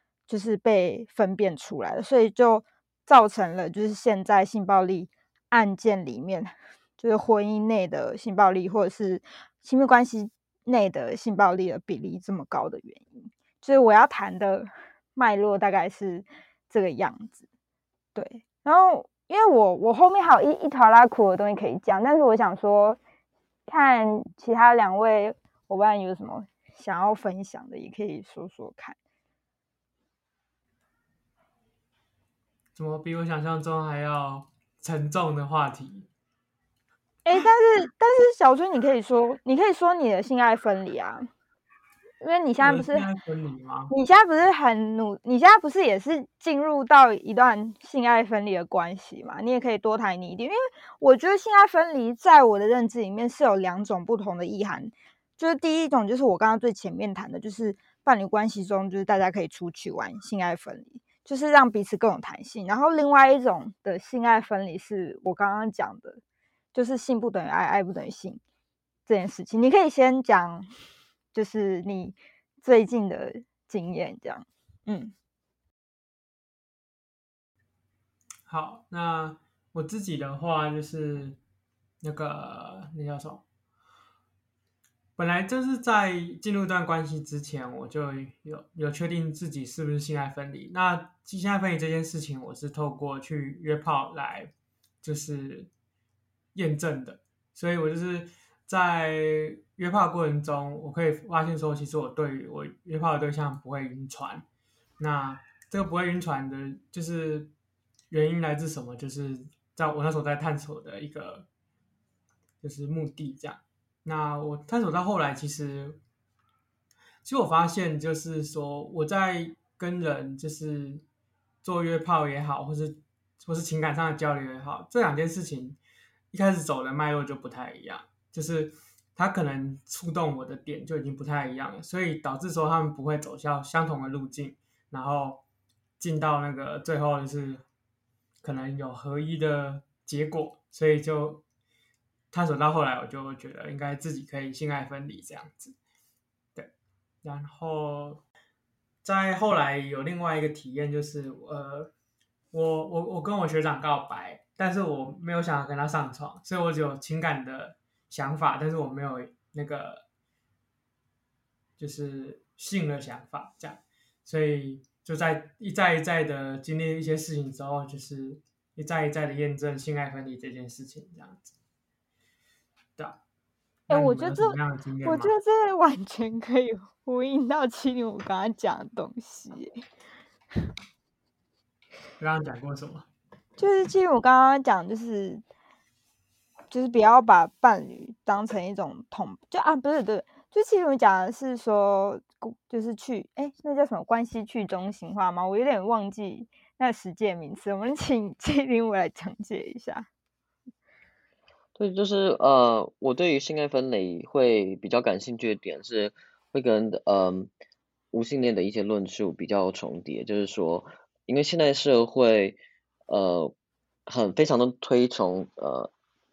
就是被分辨出来的，所以就造成了就是现在性暴力案件里面，就是婚姻内的性暴力或者是亲密关系内的性暴力的比例这么高的原因。所以我要谈的脉络大概是这个样子。对，然后因为我我后面还有一一条拉苦的东西可以讲，但是我想说，看其他两位伙伴有什么想要分享的，也可以说说看。怎么比我想象中还要沉重的话题？哎、欸，但是但是小春，你可以说，你可以说你的性爱分离啊，因为你现在不是？你现在不是很努，你现在不是也是进入到一段性爱分离的关系嘛？你也可以多谈你一点，因为我觉得性爱分离在我的认知里面是有两种不同的意涵，就是第一种就是我刚刚最前面谈的，就是伴侣关系中就是大家可以出去玩，性爱分离。就是让彼此更有弹性，然后另外一种的性爱分离是我刚刚讲的，就是性不等于爱，爱不等于性这件事情。你可以先讲，就是你最近的经验，这样。嗯，好，那我自己的话就是那个那叫什么？本来就是在进入一段关系之前，我就有有确定自己是不是性爱分离。那性爱分离这件事情，我是透过去约炮来就是验证的。所以我就是在约炮过程中，我可以发现说，其实我对于我约炮的对象不会晕船。那这个不会晕船的，就是原因来自什么？就是在我那时候在探索的一个就是目的这样。那我探索到后来，其实，其实我发现，就是说我在跟人就是做约炮也好，或是或是情感上的交流也好，这两件事情一开始走的脉络就不太一样，就是他可能触动我的点就已经不太一样了，所以导致说他们不会走向相同的路径，然后进到那个最后就是可能有合一的结果，所以就。探索到后来，我就觉得应该自己可以性爱分离这样子，对。然后再后来有另外一个体验，就是呃，我我我跟我学长告白，但是我没有想要跟他上床，所以我只有情感的想法，但是我没有那个就是性的想法，这样，所以就在一再一再的经历一些事情之后，就是一再一再的验证性爱分离这件事情，这样子。对啊，哎、欸，我觉得这，我觉得这完全可以呼应到七零我刚刚讲的东西。刚刚讲过什么？就是其实我刚刚讲，就是就是不要把伴侣当成一种同，就啊不是对，就其实我讲的是说，就是去哎，那叫什么关系去中心化吗？我有点忘记那实践名词，我们请七零五来讲解一下。对，就是呃，我对于性爱分离会比较感兴趣的点是，会跟嗯、呃、无性恋的一些论述比较重叠，就是说。因为现在社会，呃，很非常的推崇呃